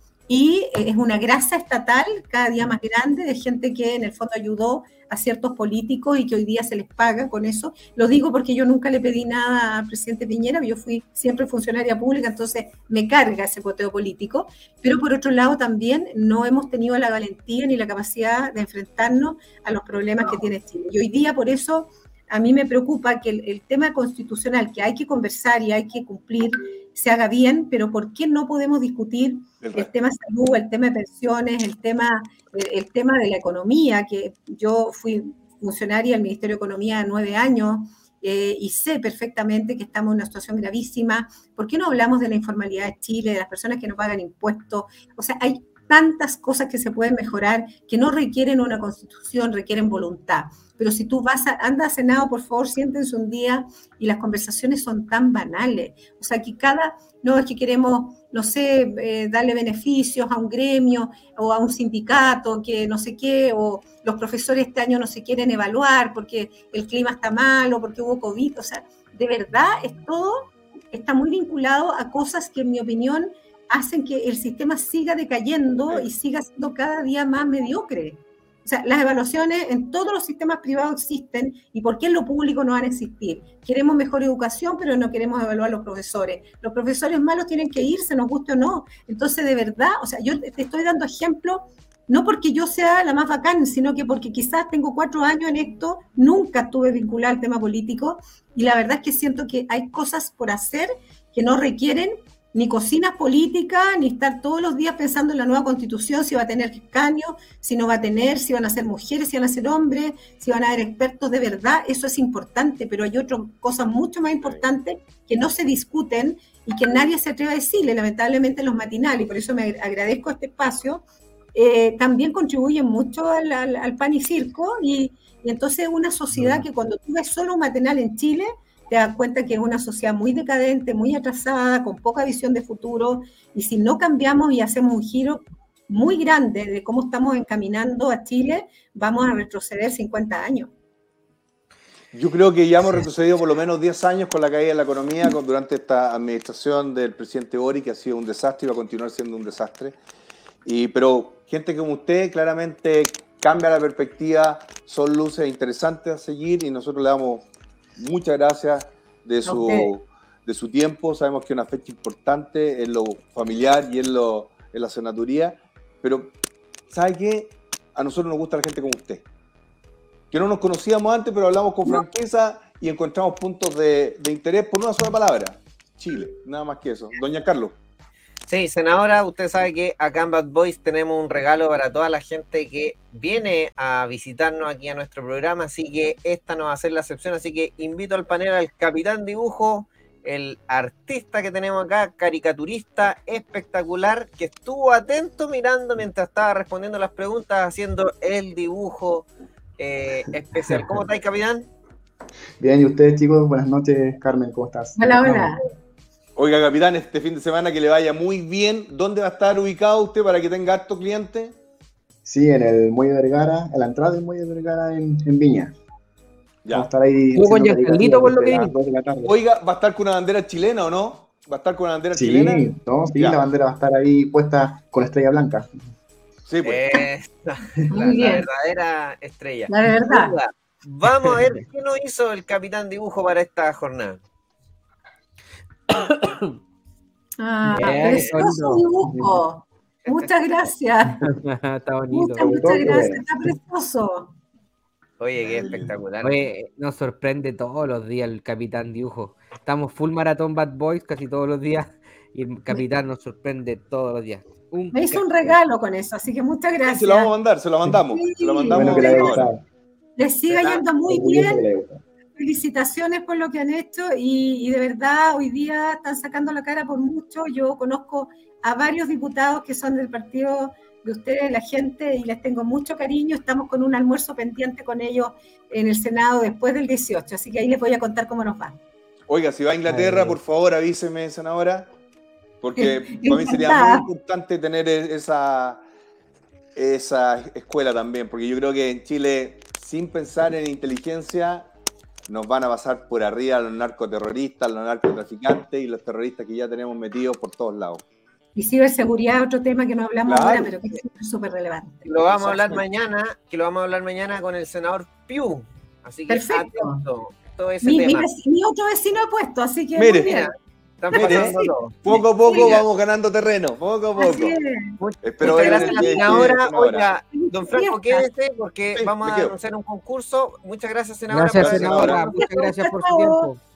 y es una grasa estatal cada día más grande de gente que en el fondo ayudó a ciertos políticos y que hoy día se les paga con eso. Lo digo porque yo nunca le pedí nada al presidente Piñera, yo fui siempre funcionaria pública, entonces me carga ese coteo político, pero por otro lado también no hemos tenido la valentía ni la capacidad de enfrentarnos a los problemas que tiene Chile. Y hoy día por eso a mí me preocupa que el, tema constitucional que hay que conversar y hay que cumplir se haga bien, pero ¿por qué no podemos discutir el, tema salud, el tema de pensiones, el tema, el, tema de la economía? Que yo fui funcionaria del Ministerio de Economía nueve años eh, y sé perfectamente que estamos en una situación gravísima. ¿Por qué no hablamos de la informalidad de Chile, de las personas que no pagan impuestos? O sea, hay tantas cosas que se pueden mejorar que no requieren una constitución, requieren voluntad. Pero si tú vas a, anda a Senado, por favor, siéntense un día y las conversaciones son tan banales. O sea, que cada, no es que queremos, no sé, eh, darle beneficios a un gremio o a un sindicato, que no sé qué, o los profesores este año no se quieren evaluar porque el clima está malo, porque hubo COVID. O sea, de verdad, es todo está muy vinculado a cosas que, en mi opinión, hacen que el sistema siga decayendo y siga siendo cada día más mediocre. O sea, las evaluaciones en todos los sistemas privados existen y ¿por qué en lo público no van a existir? Queremos mejor educación, pero no queremos evaluar a los profesores. Los profesores malos tienen que irse, nos guste o no. Entonces, de verdad, o sea, yo te estoy dando ejemplo no porque yo sea la más bacán, sino que porque quizás tengo cuatro años en esto, nunca estuve vinculada al tema político y la verdad es que siento que hay cosas por hacer que no requieren ni cocinas políticas, ni estar todos los días pensando en la nueva constitución, si va a tener escaños, si no va a tener, si van a ser mujeres, si van a ser hombres, si van a haber expertos de verdad, eso es importante, pero hay otras cosas mucho más importantes que no se discuten y que nadie se atreve a decirle, lamentablemente los matinales, y por eso me agradezco este espacio, eh, también contribuyen mucho al, pan y circo, y, y entonces una sociedad que cuando tú ves solo un matinal en Chile, te das cuenta que es una sociedad muy decadente, muy atrasada, con poca visión de futuro, y si no cambiamos y hacemos un giro muy grande de cómo estamos encaminando a Chile, vamos a retroceder 50 años. Yo creo que ya hemos retrocedido por lo menos 10 años con la caída de la economía durante esta administración del presidente Boric, que ha sido un desastre y va a continuar siendo un desastre. Y, pero gente como usted claramente cambia la perspectiva, son luces interesantes a seguir y nosotros le damos muchas gracias de su, de su tiempo. Sabemos que es una fecha importante en lo familiar y en, lo, en la senaduría, pero ¿sabe qué? A nosotros nos gusta la gente como usted. Que no nos conocíamos antes, pero hablamos con franqueza y encontramos puntos de, de interés por una sola palabra. Chile, nada más que eso. Doña Carlos. Sí, senadora, usted sabe que acá en Bad Boys tenemos un regalo para toda la gente que viene a visitarnos aquí a nuestro programa, así que esta no va a ser la excepción, así que invito al panel al capitán dibujo, el artista que tenemos acá, caricaturista espectacular, que estuvo atento mirando mientras estaba respondiendo las preguntas, haciendo el dibujo eh, especial. ¿Cómo estáis, capitán? Bien, ¿y ustedes, chicos? Buenas noches, Carmen, ¿cómo estás? Hola, hola. Oiga, capitán, este fin de semana que le vaya muy bien. ¿Dónde va a estar ubicado usted para que tenga harto cliente? Sí, en el Muelle Vergara, en la entrada del Muelle Vergara en, Viña. Ya. Va a estar ahí. con Giancarlito por lo que Oiga, ¿va a estar con una bandera chilena o no? ¿Va a estar con una bandera sí, chilena? No, sí, la bandera va a estar ahí puesta con estrella blanca. Sí, pues. Esta, la, la verdadera estrella. La verdad. Vamos a ver qué nos hizo el capitán dibujo para esta jornada. Ah, precioso dibujo. Muchas gracias. Está bonito. Muchas, muchas gracias. Está precioso. Oye, qué espectacular. Oye, nos sorprende todos los días el Capitán Dibujo. Estamos full maratón Bad Boys casi todos los días y el Capitán nos sorprende todos los días. Un Me hizo un regalo con eso, así que muchas gracias. Se lo vamos a mandar, se lo mandamos. Sí. Se lo mandamos. Bueno, que le siga yendo muy bien. Felicitaciones por lo que han hecho y, y, de verdad hoy día están sacando la cara por mucho. Yo conozco a varios diputados que son del partido de ustedes, la gente, y les tengo mucho cariño. Estamos con un almuerzo pendiente con ellos en el Senado después del 18, así que ahí les voy a contar cómo nos va. Oiga, si va a Inglaterra, por favor avíseme, senadora, porque para mí sería muy importante tener esa, esa escuela también, porque yo creo que en Chile, sin pensar en inteligencia, nos van a pasar por arriba los narcoterroristas, los narcotraficantes y los terroristas que ya tenemos metidos por todos lados. Y ciberseguridad, otro tema que no hablamos claro. ahora, pero que es súper relevante. Lo vamos a hablar mañana, que lo vamos a hablar mañana con el senador Piu. Así que Perfecto. atento, todo ese mi, tema. Mi, mi, otro vecino ha puesto, así que Mire, muy bien. Mire, poco a poco sí, vamos ganando terreno, poco a poco. Espero Muchas gracias, la senadora. Oiga, don Franco, quédese porque sí, vamos a anunciar un concurso. Muchas gracias, senadora. Gracias, senadora. Muchas gracias por su tiempo.